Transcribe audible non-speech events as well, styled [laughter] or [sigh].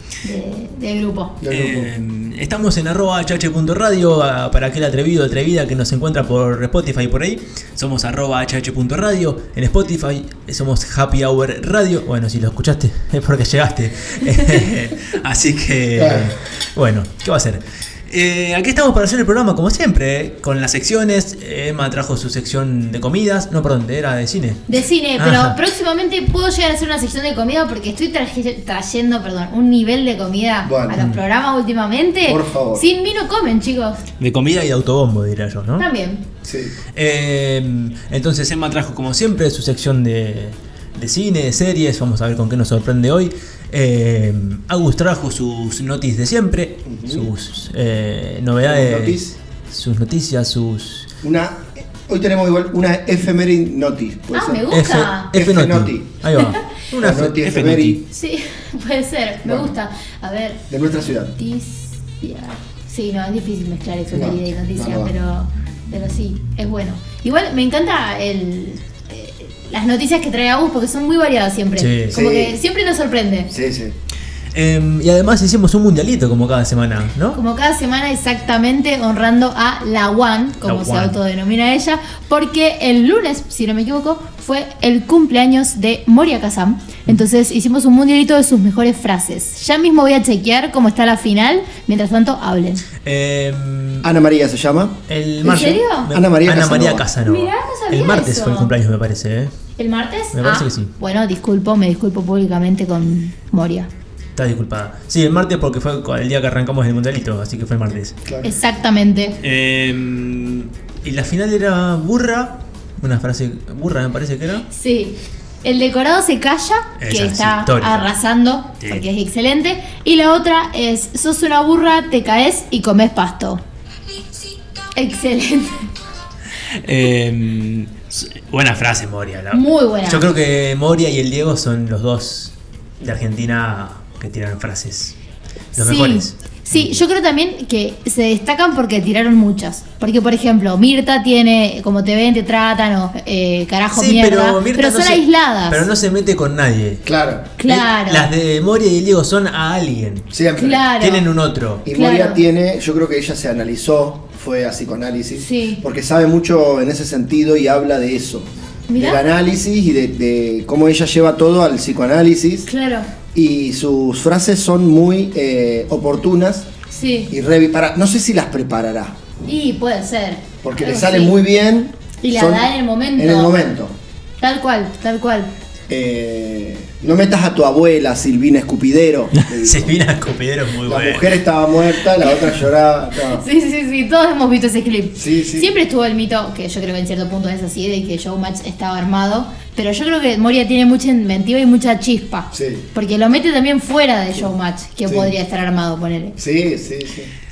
de grupo. del grupo. Eh, estamos en arroba hh.radio a- para aquel atrevido atrevida que nos encuentra por Spotify y por ahí. Somos arroba hh.radio. En Spotify somos Happy Hour Radio. Bueno, si lo escuchaste [laughs] es porque llegaste. [laughs] Así que, Claro. bueno, ¿qué va a ser? Eh, aquí estamos para hacer el programa como siempre, eh, con las secciones. Emma trajo su sección de comidas. No, perdón, era de cine. De cine, pero Ajá. próximamente puedo llegar a hacer una sección de comida porque estoy traje- trayendo, perdón, un nivel de comida Bueno. a los programas últimamente. Por favor. Sin mí no comen, chicos. De comida y de autobombo, diría yo, ¿Ah? ¿no? También. Sí. Eh, entonces Emma trajo como siempre su sección de, de cine, de series, vamos a ver con qué nos sorprende hoy. Eh, Agus trajo sus notis de siempre, sus eh, novedades, Sus notis. sus noticias, sus... Una. Hoy tenemos igual una efeméride notice. puede Ah, ser. me gusta. F, F noti. noti. [laughs] Ahí va. Una La Noti fe- Efemeri Sí, [laughs] puede ser, me Bueno. gusta. A ver, de nuestra ciudad. noticia. Sí, no, es difícil mezclar efeméride y No, noticia, no, no. pero, pero sí, es bueno. Igual me encanta el, eh, las noticias que trae Agus porque son muy variadas siempre. Sí. Como Sí. que siempre nos sorprende. Sí, sí. Em, y además hicimos un mundialito como cada semana, ¿no? Como cada semana exactamente honrando a la One, como La se One. autodenomina ella, porque el lunes, si no me equivoco, fue el cumpleaños de Moria Kazam. Entonces hicimos un mundialito de sus mejores frases. Ya mismo voy a chequear cómo está la final, mientras tanto hablen. Em, Ana María se llama. el ¿En martes- serio? me- Ana María Casanova. Casanova. Mirá, no sabía el martes eso. fue el cumpleaños, me parece, ¿eh? ¿El martes? Ah. Me parece que sí. Bueno, disculpo, me disculpo públicamente con Moria. Está disculpada. Sí, el martes porque fue el día que arrancamos el mundialito, así que fue el martes. Claro. Exactamente. Em, y la final era burra. Una frase burra, me parece que era. Sí. El decorado se calla, Esa que es está histórica. arrasando, Sí. porque es excelente. Y la otra es, sos una burra, te caes y comes pasto. Excelente. Em, s- buena frase, Moria. la- Muy buena. Yo creo que Moria y el Diego son los dos de Argentina que tiran frases. Los sí. mejores. Sí, yo creo también que se destacan porque tiraron muchas. Porque, por ejemplo, Mirta tiene, como te ven, te tratan, o eh, carajo, Sí, mierda. Pero, Mirta no son se- aisladas. Pero no se mete con nadie. Claro. Claro. Las de Moria y el Diego son a alguien. Siempre. Claro. Tienen un otro. Y Claro. Moria tiene, yo creo que ella se analizó, fue a psicoanálisis, Sí. porque sabe mucho en ese sentido y habla de eso. Mirá. Del análisis y de, de cómo ella lleva todo al psicoanálisis. Claro, Y sus frases son muy eh, oportunas sí. y revi para, no sé si las preparará, Y puede ser. porque le Algo sale así. muy bien. Y la da en el momento. En el momento. Tal cual, tal cual. Eh, no metas a tu abuela, Silvina Escupidero. le dijo. Silvina Escopedero es muy La buena. mujer estaba muerta, la otra lloraba. no. Sí, sí, sí, todos hemos visto ese clip. Sí, sí. Siempre estuvo el mito, que yo creo que en cierto punto es así, de que Showmatch estaba armado. Pero yo creo que Moria tiene mucha inventiva y mucha chispa. Sí. Porque lo mete también fuera de Showmatch, que Sí. podría estar armado, ponele. Sí, sí, sí.